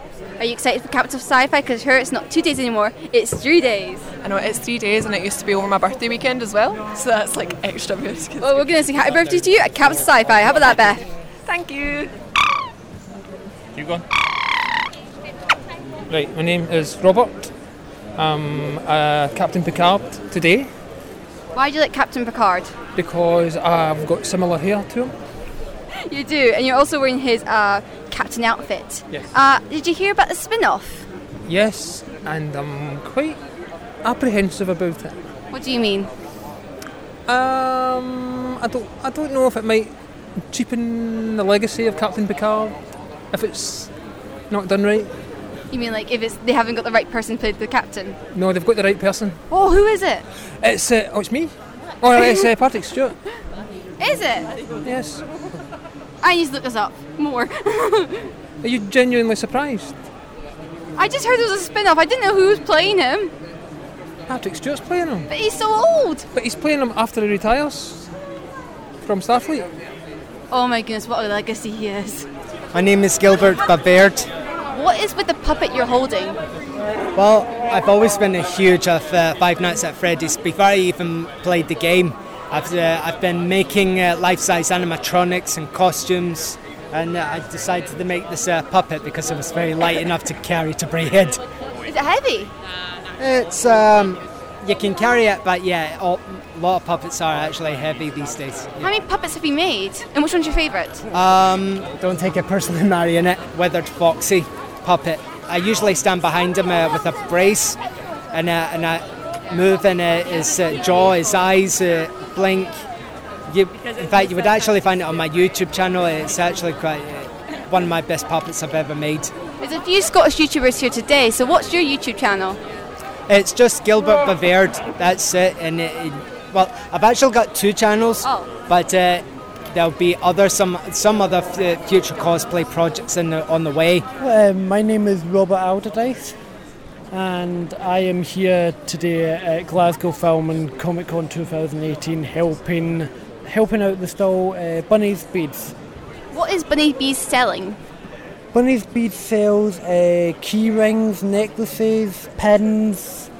Are you excited for Captain Sci-Fi? Because here it's not two days anymore, it's three days. I know it's three days and it used to be over my birthday weekend as well, so that's like extra good. Well, we're going to sing happy birthday to you at Captain Sci-Fi. How about that, Beth? Thank you. Keep going. Right, my name is Robert. I'm uh, Captain Picard today Why do you like Captain Picard? because I've got similar hair to him. You do, and you're also wearing his uh, captain outfit. Yes. Uh, did you hear about the spin-off? Yes, and I'm quite apprehensive about it. What do you mean? Um, I don't, I don't know if it might cheapen the legacy of Captain Picard if it's not done right. You mean like if it's they haven't got the right person played the captain? No, they've got the right person. Oh, who is it? It's, uh, oh, it's me. Oh, it's uh, Patrick Stewart. Is it? Yes. I need to look this up more. Are you genuinely surprised? I just heard there was a spin-off. I didn't know who was playing him, Patrick Stewart's playing him. but he's so old. But he's playing him after he retires from Starfleet. Oh my goodness, what a legacy he is. My name is Gilbert Babert. What is with the puppet you're holding? Well, I've always been a huge of uh, Five Nights at Freddy's before I even played the game. I've, uh, I've been making uh, life size animatronics and costumes, and uh, I decided to make this uh, puppet because it was very light enough to carry to Braid. Is it heavy? It's, um, you can carry it, but yeah, all, a lot of puppets are actually heavy these days. How many puppets have you made? And which one's your favourite? Um, don't take it personally, marionette. Weathered foxy puppet. I usually stand behind him uh, with a brace, and uh, and I move in uh, his uh, jaw, his eyes uh, blink. You, in fact, you would actually find it on my YouTube channel. It's actually quite uh, one of my best puppets I've ever made. There's a few Scottish YouTubers here today, so what's your YouTube channel? It's just Gilbert Bavard. That's it. And it, it- well, I've actually got two channels, but uh, there'll be other some some other f- uh, future cosplay projects in the, on the way. Uh, my name is Robert Alderdice, and I am here today at Glasgow Film and Comic Con 2018, helping helping out the stall uh, Bunny's Beads. What is Bunny Bees selling? Bunny's Beads sells uh, key rings, necklaces, pins.